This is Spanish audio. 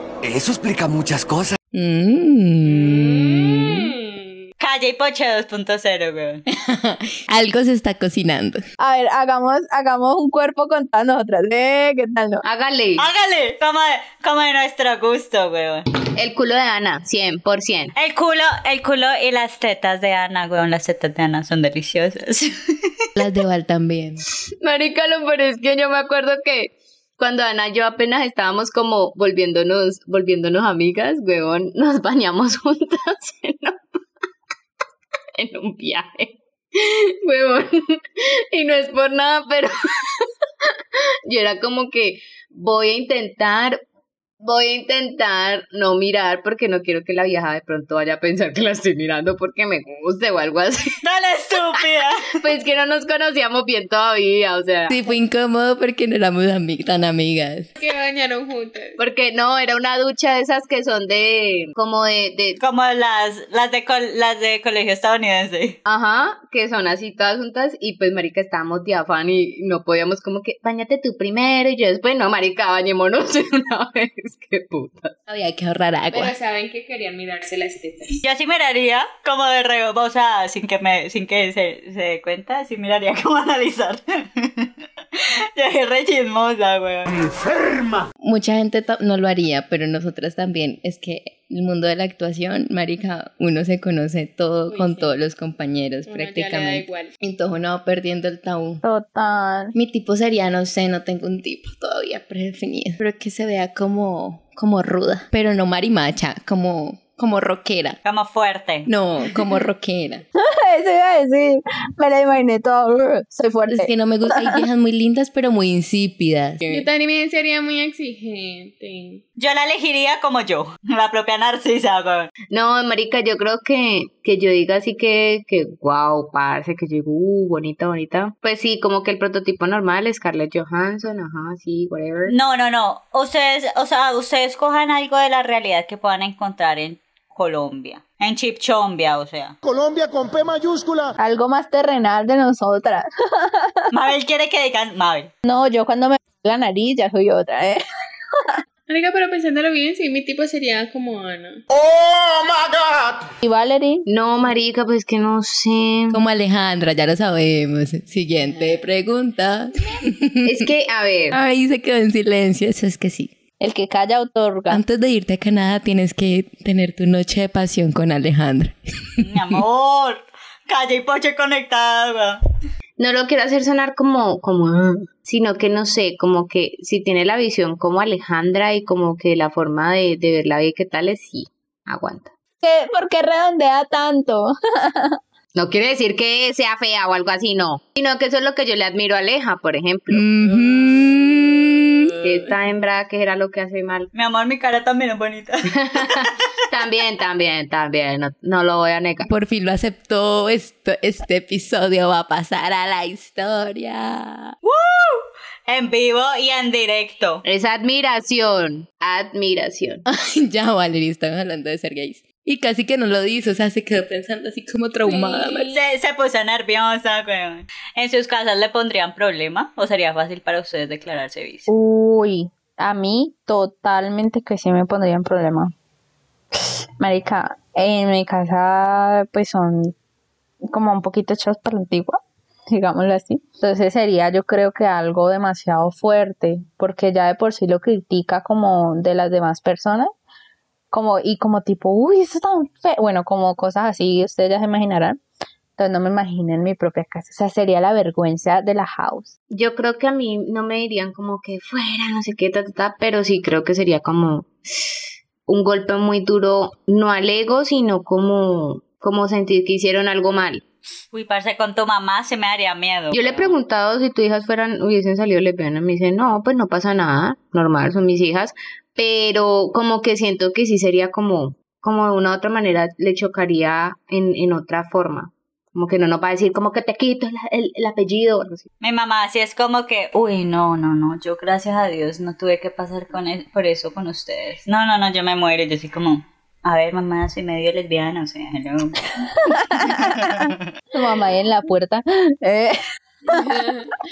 eso explica muchas cosas. Mm. Calle y Poche 2.0, weón. Algo se está cocinando. A ver, hagamos, hagamos un cuerpo con todas nosotras. ¿Eh? ¿Qué tal no? Hágale. Hágale, como de, como de nuestro gusto, weón. El culo de Ana, 100%. El culo, el culo y las tetas de Ana, weón. Las tetas de Ana son deliciosas. Las de Val también. Marica, lo peor es que yo me acuerdo que cuando Ana y yo apenas estábamos como volviéndonos, volviéndonos amigas, huevón, nos bañamos juntas en un, en un viaje. Huevón. Y no es por nada, pero yo era como que voy a intentar voy a intentar no mirar porque no quiero que la vieja de pronto vaya a pensar que la estoy mirando porque me guste o algo así. ¡Dale, estúpida! pues que no nos conocíamos bien todavía, o sea. Sí, fue incómodo porque no éramos ami tan amigas. Que bañaron juntas. Porque no, era una ducha de esas que son de. como de. de... Como las, las, de col las de colegio estadounidense. Ajá, que son así todas juntas y pues, Marica, estábamos diafán y no podíamos como que bañate tú primero y yo después, no, Marica, bañémonos una vez qué puta. Había que ahorrar agua. Pero saben que querían mirarse las tetas. Yo sí miraría como de rebosa, o sea, sin que me, sin que se, se dé cuenta, sí miraría como analizar. Yo es re chismosa, weón. ¡Enferma! Mucha gente no lo haría, pero nosotras también. Es que el mundo de la actuación, marica, uno se conoce todo Uy, con sí. todos los compañeros Uno ya le da prácticamente. igual. Entonces uno va perdiendo el tabú. Total. Mi tipo sería, no sé, no tengo un tipo todavía predefinido, pero que se vea como, como ruda, pero no marimacha, como, como rockera. Como fuerte. No, como rockera. Eso iba a decir. Me la imaginé todo. Soy fuerte. Es que no me gusta. Hay viejas muy lindas, pero muy insípidas. Yo también sería muy exigente. Yo la elegiría como yo, la propia narcisa. güey. No, marica, yo creo que, que yo diga así que, que wow, parce, que yo digo, uh, bonita, bonita. Pues sí, como que el prototipo normal es Scarlett Johansson, ajá, sí, whatever. No, no, no. Ustedes, o sea, ustedes cojan algo de la realidad que puedan encontrar en Colombia. En Chipchombia, o sea. Colombia con P mayúscula. Algo más terrenal de nosotras. Mabel quiere que digan Mabel. No, yo cuando me la nariz ya soy otra, ¿eh? Marica, pero pensándolo bien, sí, mi tipo sería como Ana. ¡Oh, my God! ¿Y Valerie? No, marica, pues que no sé. Como Alejandra, ya lo sabemos. Siguiente Ah. pregunta. Es que, a ver. Ahí se quedó en silencio, eso es que sí. El que calla otorga. Antes de irte a Canadá tienes que tener tu noche de pasión con Alejandra. Mi amor, calla y poche conectada. No lo quiero hacer sonar como, como, "Ah", sino que no sé, como que si tiene la visión como Alejandra y como que la forma de, de verla bien que tal es, sí, aguanta. ¿Qué- ¿Por qué redondea tanto? No quiere decir que sea fea o algo así, no. Sino que eso es lo que yo le admiro a Aleja, por ejemplo. Que esta hembra que era lo que hace mal. Mi amor, mi cara también es bonita. También, también, también, no, no lo voy a negar. Por fin lo aceptó. Esto, este episodio va a pasar a la historia. en vivo y en directo. Es admiración, admiración. Ay, ya, Valerie, estamos hablando de ser gays. Y casi que no lo dice, o sea, se quedó pensando así como traumada. Mari. Se, se puso nerviosa, weón. ¿En sus casas le pondrían problema o sería fácil para ustedes declararse bis? Uy, a mí totalmente que sí me pondría en problema. Marica, en mi casa pues son como un poquito echados para la antigua, digámoslo así. Entonces sería yo creo que algo demasiado fuerte, porque ya de por sí lo critica como de las demás personas. Como, y como tipo, uy, eso es tan feo. Bueno, como cosas así, ustedes ya se imaginarán. Entonces no me imagino en mi propia casa. O sea, sería la vergüenza de la house. Yo creo que a mí no me dirían como que fuera, no sé qué, ta, ta, ta, pero sí creo que sería como un golpe muy duro, no al ego, sino como, como sentir que hicieron algo mal. Uy, parce, con tu mamá se me daría miedo. Yo le he preguntado si tus hijas fueran, hubiesen salido lesbianas, me dice, no, pues no pasa nada, normal, son mis hijas, pero como que siento que sí sería como, como de una u otra manera le chocaría en, en otra forma. Como que no nos va a decir como que te quito el, el- el apellido o algo así. Mi mamá así es como que, uy, no, no, no, yo gracias a Dios no tuve que pasar con e- por eso con ustedes. No, no, no, yo me muero, yo soy como, A ver, mamá, soy medio lesbiana, o sea, hello. Tu mamá ahí en la puerta. Eh.